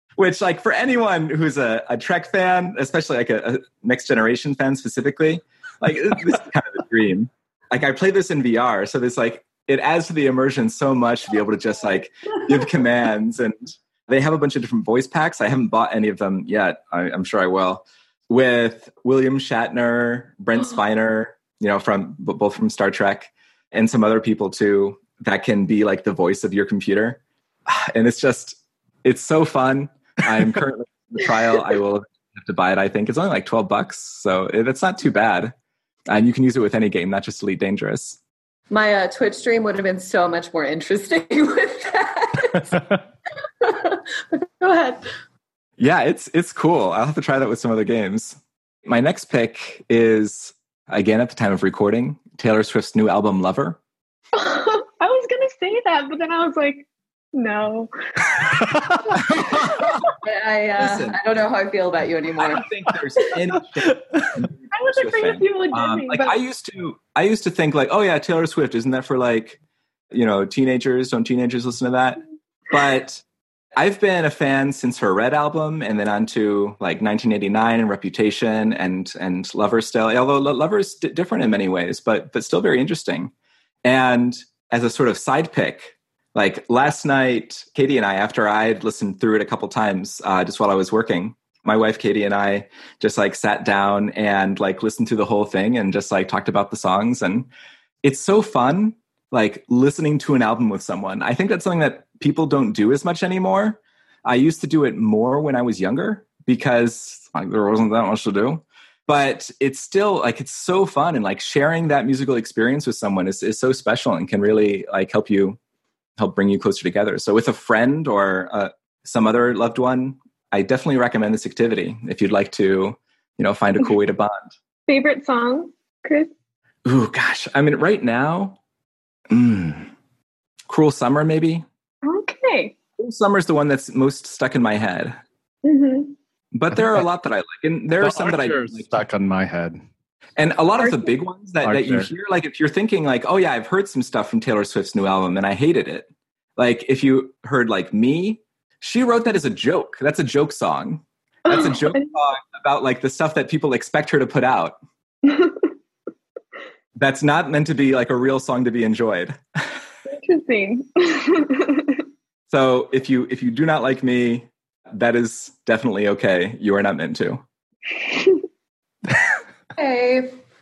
which like for anyone who's a, a trek fan especially like a, a next generation fan specifically like this is kind of a dream like i played this in vr so this like it adds to the immersion so much to be able to just like give commands and they have a bunch of different voice packs i haven't bought any of them yet I, i'm sure i will with william shatner brent mm. spiner you know from both from star trek and some other people too that can be like the voice of your computer. And it's just, it's so fun. I'm currently in the trial. I will have to buy it, I think. It's only like 12 bucks. So eh, it's not too bad. And you can use it with any game, not just Elite Dangerous. My uh, Twitch stream would have been so much more interesting with that. go ahead. Yeah, it's it's cool. I'll have to try that with some other games. My next pick is again at the time of recording, Taylor Swift's new album Lover? I was going to say that, but then I was like, no. I, uh, I don't know how I feel about you anymore. I don't think there's any. I was afraid that people would um. Like but... I used to, I used to think like, oh yeah, Taylor Swift, isn't that for like, you know, teenagers? Don't teenagers listen to that? But I've been a fan since her Red album, and then on to like 1989 and Reputation and and Lover still. Although Lover is d- different in many ways, but but still very interesting. And as a sort of side pick, like last night, Katie and I, after I'd listened through it a couple times, uh, just while I was working, my wife Katie and I just like sat down and like listened to the whole thing and just like talked about the songs. And it's so fun like listening to an album with someone. I think that's something that people don't do as much anymore. I used to do it more when I was younger because like, there wasn't that much to do. But it's still like it's so fun and like sharing that musical experience with someone is, is so special and can really like help you help bring you closer together. So with a friend or uh, some other loved one, I definitely recommend this activity if you'd like to, you know, find a cool way to bond. Favorite song, Chris? Ooh, gosh. I mean, right now, Mm. Cruel Summer, maybe. Okay. Cruel Summer is the one that's most stuck in my head. Mm-hmm. But there are a lot that I like, and there the are some that I like. stuck on my head. And a lot Archer. of the big ones that, that you hear, like if you're thinking like, oh yeah, I've heard some stuff from Taylor Swift's new album and I hated it. Like if you heard like me, she wrote that as a joke. That's a joke song. That's a oh, joke song about like the stuff that people expect her to put out. that's not meant to be like a real song to be enjoyed. Interesting. so if you if you do not like me, that is definitely okay. You are not meant to. Hey.